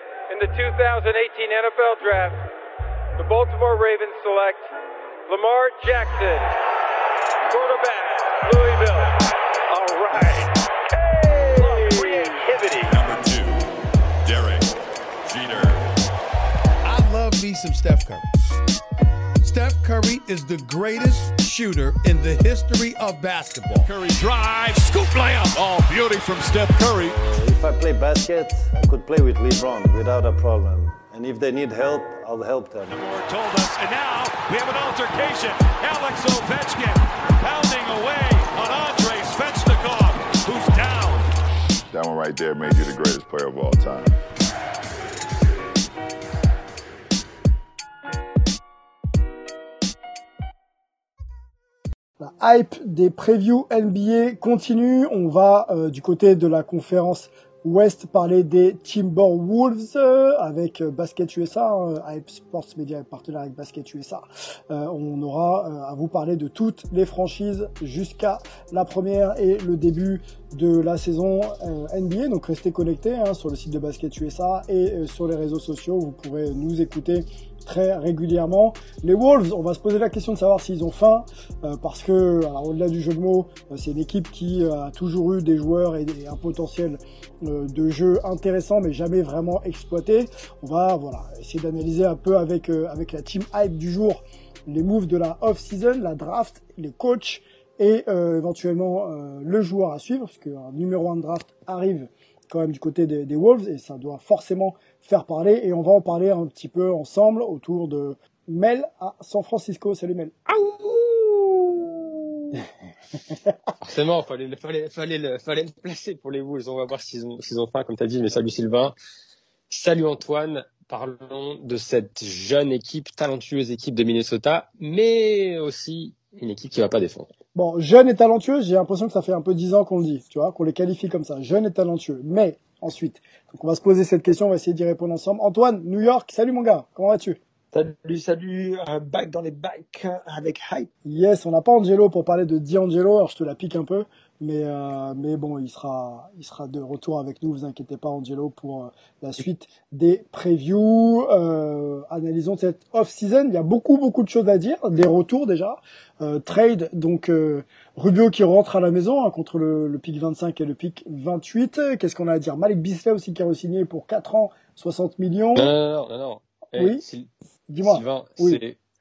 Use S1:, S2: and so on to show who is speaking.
S1: in the 2018 NFL Draft, the Baltimore Ravens select Lamar Jackson, quarterback, Louisville. All right. Hey! Creativity.
S2: Number two, Derek Jeter.
S3: I love me some Steph Curry. Steph Curry is the greatest shooter in the history of basketball.
S2: Curry drive, scoop layup. Oh, beauty from Steph Curry.
S4: If I play basket, I could play with LeBron without a problem. And if they need help, I'll help them.
S2: Moore told us, and now we have an altercation. Alex Ovechkin pounding away on Andrei Svechnikov, who's down.
S5: That one right there made you the greatest player of all time.
S6: Hype des previews NBA continue. On va euh, du côté de la conférence Ouest parler des Timberwolves euh, avec euh, Basket USA, euh, Hype Sports Media est partenaire avec Basket USA. On aura à vous parler de toutes les franchises jusqu'à la première et le début de la saison euh, NBA. Donc restez connectés hein, sur le site de Basket USA et euh, sur les réseaux sociaux. Vous pourrez nous écouter très régulièrement. Les Wolves, on va se poser la question de savoir s'ils ont faim, euh, parce que, au-delà du jeu de mots, c'est une équipe qui a toujours eu des joueurs et, un potentiel de jeu intéressant, mais jamais vraiment exploité. On va, voilà, essayer d'analyser un peu avec avec la team hype du jour les moves de la off-season, la draft, les coachs et euh, éventuellement euh, le joueur à suivre, parce qu'un numéro 1 de draft arrive quand même du côté des, des Wolves et ça doit forcément faire parler et on va en parler un petit peu ensemble autour de Mel à San Francisco. Salut Mel.
S7: Forcément, fallait, fallait, fallait, le, fallait le placer pour les Wolves. On va voir s'ils ont, s'ils ont faim, comme tu as dit. Mais salut Sylvain. Salut Antoine. Parlons de cette jeune équipe, talentueuse équipe de Minnesota, mais aussi une équipe qui va pas défendre.
S6: Bon, jeune et talentueux, j'ai l'impression que ça fait un peu dix ans qu'on le dit, tu vois, qu'on les qualifie comme ça, jeune et talentueux. Mais ensuite, donc on va se poser cette question, on va essayer d'y répondre ensemble. Antoine, New York, salut mon gars, comment vas-tu?
S8: Salut, salut, un back dans les bikes avec hype.
S6: Yes, on n'a pas Angelo pour parler de D'Angelo, alors je te la pique un peu, mais euh, mais bon, il sera il sera de retour avec nous, vous inquiétez pas Angelo pour euh, la suite des previews. Euh, analysons cette off-season, il y a beaucoup beaucoup de choses à dire, des retours déjà, euh, trade donc euh, Rubio qui rentre à la maison hein, contre le, le pick 25 et le pick 28. Qu'est-ce qu'on a à dire? Malik Bisley aussi qui a re-signé pour 4 ans, 60 millions.
S7: Non, non, non, non. Eh,
S6: Oui. Dis-moi.
S7: Sylvain,
S6: Oui.
S7: c'est